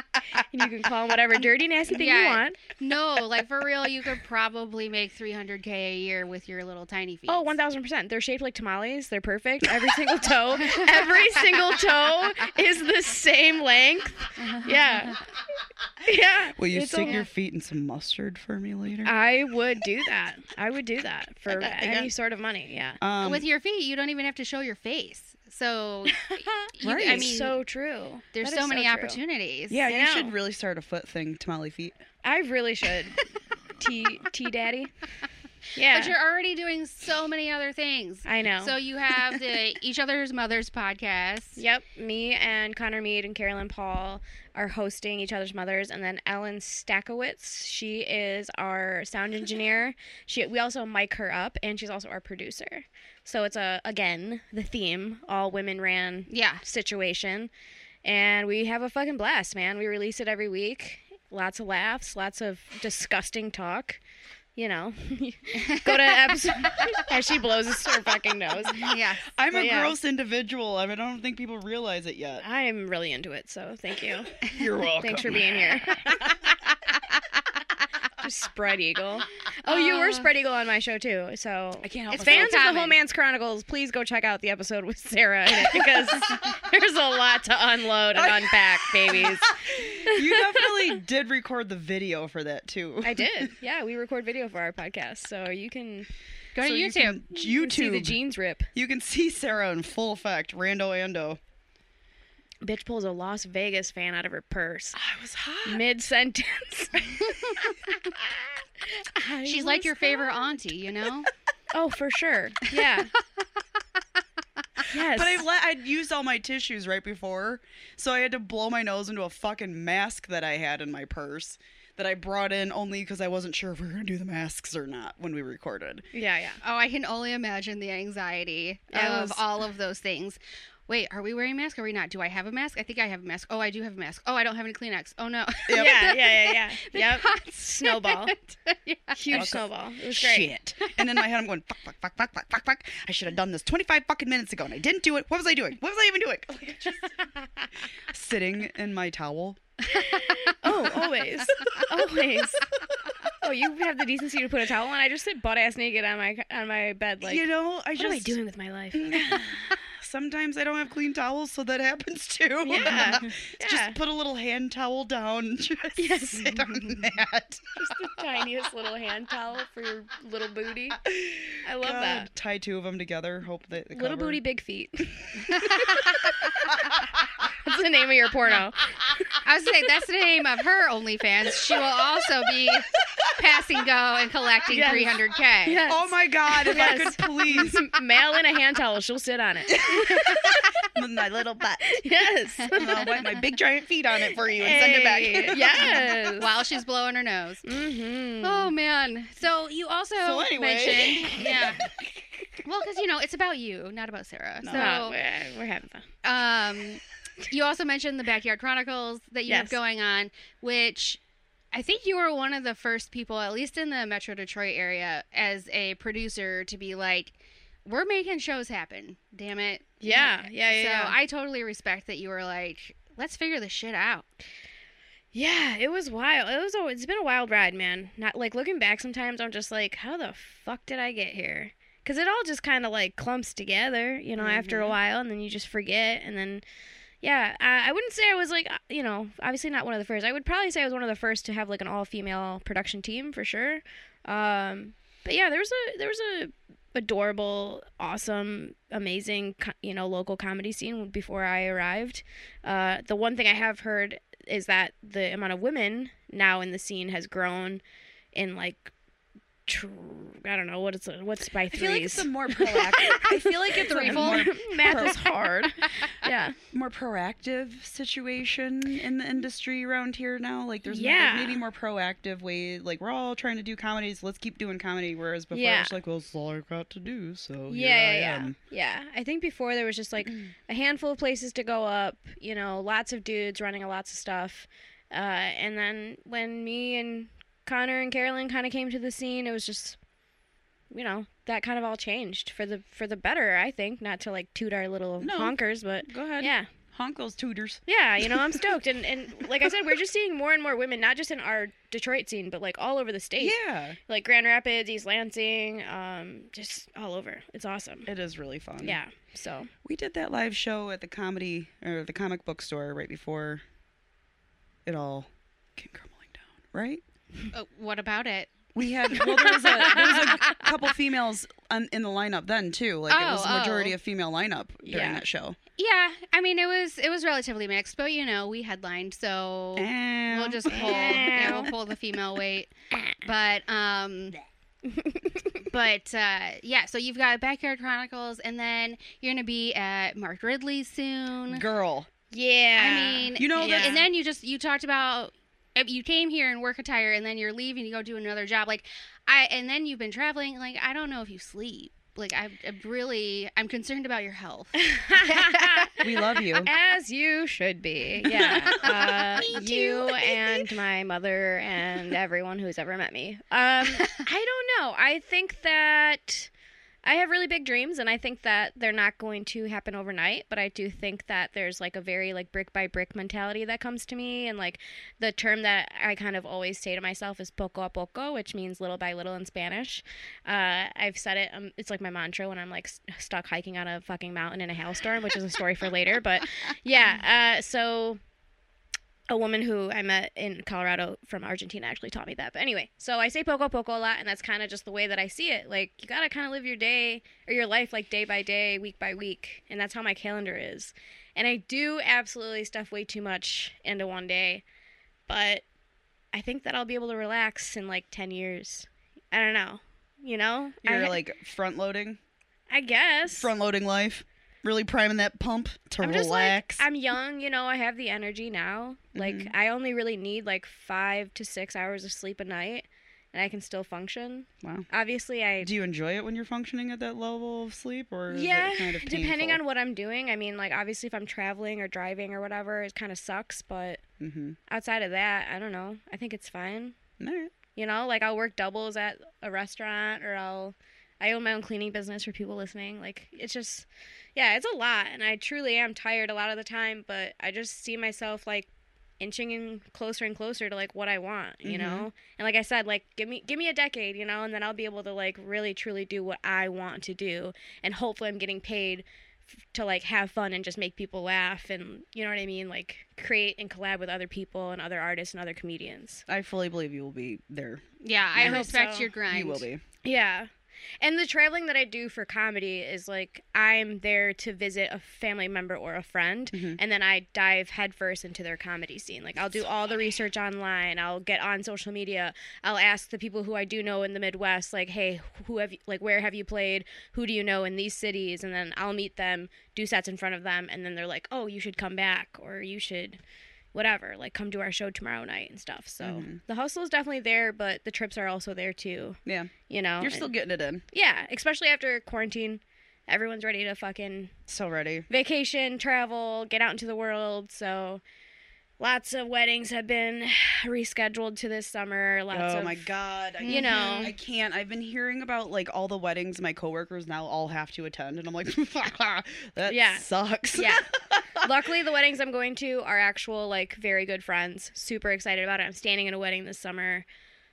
and you can call 'em whatever dirty, nasty thing you Yeah. want. No, like for real, you could probably make 300k a year with your little tiny feet. Oh, 1000%. They're shaped like tamales. They're perfect. Every single toe, every single toe is the same length. Yeah. Yeah. Will you It's Uh, stick all- your feet in some mustard for me later? I would do that. I would do that for Yeah. any sort of money. Yeah. um, with your feet, you don't even have to show your face. So, you, Right. I It's mean, so true. there's That is so many true. opportunities. yeah, I you should know. really start a foot thing, tamale feet. I really should. Tea, tea daddy. Yeah. But you're already doing so many other things. I know. So you have the Each Other's Mothers podcast. Yep, me and Connor Mead and Carolyn Paul are hosting each other's mothers, and then Ellen Stakowitz, she is our sound engineer. She we also mic her up, and she's also our producer. So it's a again the theme all women ran Yeah. situation, and we have a fucking blast, man. We release it every week. Lots of laughs, lots of disgusting talk. You know, go to episode as she blows us her fucking nose. Yeah. I'm But a yeah. gross individual. I, mean, I don't think people realize it yet. I am really into it, so thank you. You're welcome. Thanks for being here. Just spread eagle. Oh, you were Uh, spread eagle on my show too. So I can't help It's myself. fans of the common. Homance Chronicles, please go check out the episode with Sarah in it because there's a lot to unload and unpack, babies. you definitely did record the video for that too. I did. Yeah, we record video for our podcast, so you can Go So to you YouTube. can- you can see the YouTube. jeans rip. You can see Sarah in full effect, rando ando. Bitch pulls a Las Vegas fan out of her purse I was hot. mid sentence. She's like your favorite auntie, you know? Oh, for sure. Yeah. yes. But I let I'd used all my tissues right before, so I had to blow my nose into a fucking mask that I had in my purse that I brought in only because I wasn't sure if we were gonna do the masks or not when we recorded. yeah, yeah. Oh, I can only imagine the anxiety It of was- all of those things. Wait, are we wearing a mask? Are we not? Do I have a mask? I think I have a mask. Oh, I do have a mask. Oh, I don't have any Kleenex. Oh, no. Yep. Yeah, yeah, yeah, yeah. Yep. Constant- Snowball. yeah. Huge snowball. It was great. Shit. And in my head, I'm going fuck, fuck, fuck, fuck, fuck, fuck, fuck. I should have done this 25 fucking minutes ago, and I didn't do it. What was I doing? What was I even doing? Like, just sitting in my towel. Oh, always. always. Oh, you have the decency to put a towel on. I just sit butt ass naked on my on my bed like you know, I what just am I doing with my life? sometimes I don't have clean towels, so that happens too. Yeah. Yeah. Just put a little hand towel down. and Just sit on that. Just the tiniest little hand towel for your little booty. I love God, that. Tie two of them together. Hope that they Little cover. booty, big feet. That's the name of your porno. Oh I was saying that's the name of her OnlyFans. She will also be passing go and collecting Yes. 300k. Yes. Oh my God! If I Yes. could please, Mail in a hand towel. She'll sit on it. my little butt. Yes. And I'll wipe my big giant feet on it for you and send it Hey, back. Yes. While she's blowing her nose. Mm-hmm. Oh man. So you also So anyway. mentioned, yeah. Well, because you know it's about you, not about Sarah. No. No, So, Oh, we're, we're having fun. um, you also mentioned the Backyard Chronicles that you Yes. have going on, which I think you were one of the first people, at least in the Metro Detroit area, as a producer to be like, "We're making shows happen. Damn it." Yeah, yeah, yeah. So yeah. I totally respect that you were like, let's figure this shit out. yeah, it was wild. It was. A, it's been a wild ride, man. Not like looking back. Sometimes I'm just like, how the fuck did I get here? Because it all just kind of like clumps together, you know, after a while, and then you just forget, and then. Yeah, I, I wouldn't say I was like, uh, you know, obviously not one of the first. I would probably say I was one of the first to have like an all-female production team for sure. Um, but yeah, there was a there was a adorable, awesome, amazing, co- you know, local comedy scene before I arrived. Uh, the one thing I have heard is that the amount of women now in the scene has grown in like tr- I don't know what it's what's by I feel like threes. it's a more proactive. I feel like it's a more, Math is hard. yeah. more proactive situation in the industry around here now. Like there's Yeah. maybe more proactive way. Like we're all trying to do comedies. Let's keep doing comedy. Whereas before Yeah. it's like, well, it's all I got to do. So here yeah, I yeah, am. yeah, yeah. I think before there was just like a handful of places to go up. You know, lots of dudes running lots of stuff. Uh, and then when me and Connor and Carolyn kind of came to the scene, it was just, you know, that kind of all changed for the for the better. I think not to like toot our little No. honkers, but Go ahead. yeah. Honkles tutors. Yeah, you know, I'm stoked. And, and like I said, we're just seeing more and more women, not just in our Detroit scene, but like all over the state. Yeah, Like Grand Rapids, East Lansing, um, just all over. It's awesome. it is really fun. Yeah. So we did that live show at the comedy or the comic book store right before it all came crumbling down. Right. Uh, what about it? We had well, there was a there was a couple females on, in the lineup then too. Like it was Oh, a majority oh. of female lineup during Yeah. that show. Yeah, I mean it was it was relatively mixed, but you know we headlined, so we'll just pull yeah, we'll pull the female weight. But um, but uh, yeah, so you've got Backyard Chronicles, and then you're gonna be at Mark Ridley soon. girl. yeah, I mean, You know, and, that's- and then you just you talked about uh, you came here in work attire, and then you're leaving to go do another job. Like I, and then you've been traveling. Like I don't know if you sleep. Like I, I'm really, I'm concerned about your health. We love you. as you should be. Yeah, uh, you and my mother and everyone who's ever met me. Um, I don't know. I think that I have really big dreams, and I think that they're not going to happen overnight. But I do think that there's like a very like brick by brick mentality that comes to me, and like the term that I kind of always say to myself is poco a poco, which means little by little in Spanish. Uh, I've said it. Um, it's like my mantra when I'm like s- stuck hiking on a fucking mountain in a hailstorm, which is a story for later. But yeah, uh, so a woman who I met in Colorado from Argentina actually taught me that. But anyway, so I say poco a poco a lot, and that's kind of just the way that I see it. Like you gotta kind of live your day or your life like day by day, week by week, and that's how my calendar is. And I do absolutely stuff way too much into one day, but I think that I'll be able to relax in like ten years. I don't know, you know? You're I, like front loading, I guess front loading life, really priming that pump to I'm just like relax. Mm-hmm. I'm young, you know. I have the energy now. Like I only really need like five to six hours of sleep a night, and I can still function. Wow. Obviously, I Do you enjoy it when you're functioning at that level of sleep, or is yeah. it kind of depending on what I'm doing, I mean, like obviously if I'm traveling or driving or whatever, it kind of sucks. But hmm outside of that, I don't know. I think it's fine. All right. You know, like I'll work doubles at a restaurant or I'll I own my own cleaning business for people listening. Like it's just yeah, it's a lot and I truly am tired a lot of the time, but I just see myself like inching in closer and closer to like what I want, you Mhm. know? And like I said, like give me give me a decade, you know, and then I'll be able to like really truly do what I want to do and hopefully I'm getting paid f- to like have fun and just make people laugh and you know what I mean like create and collab with other people and other artists and other comedians. I fully believe you will be there. yeah, I, I hope respect so. your grind. You will be. Yeah. And the traveling that I do for comedy is like I'm there to visit a family member or a friend, Mhm. and then I dive headfirst into their comedy scene. Like, I'll do all the research online, I'll get on social media, I'll ask the people who I do know in the Midwest, like, hey, who have you, like, where have you played? Who do you know in these cities? And then I'll meet them, do sets in front of them, and then they're like, oh, you should come back, or you should whatever, like, come to our show tomorrow night and stuff. So Mhm. the hustle is definitely there, but the trips are also there too Yeah, you know you're still and- getting it in. yeah especially after quarantine everyone's ready to fucking So ready. vacation travel get out into the world so lots of weddings have been rescheduled to this summer lots oh of my god! I, you know I can't. I've been hearing about like all the weddings my coworkers now all have to attend, and I'm like, that Yeah. sucks. yeah luckily the weddings i'm going to are actual like very good friends super excited about it i'm standing in a wedding this summer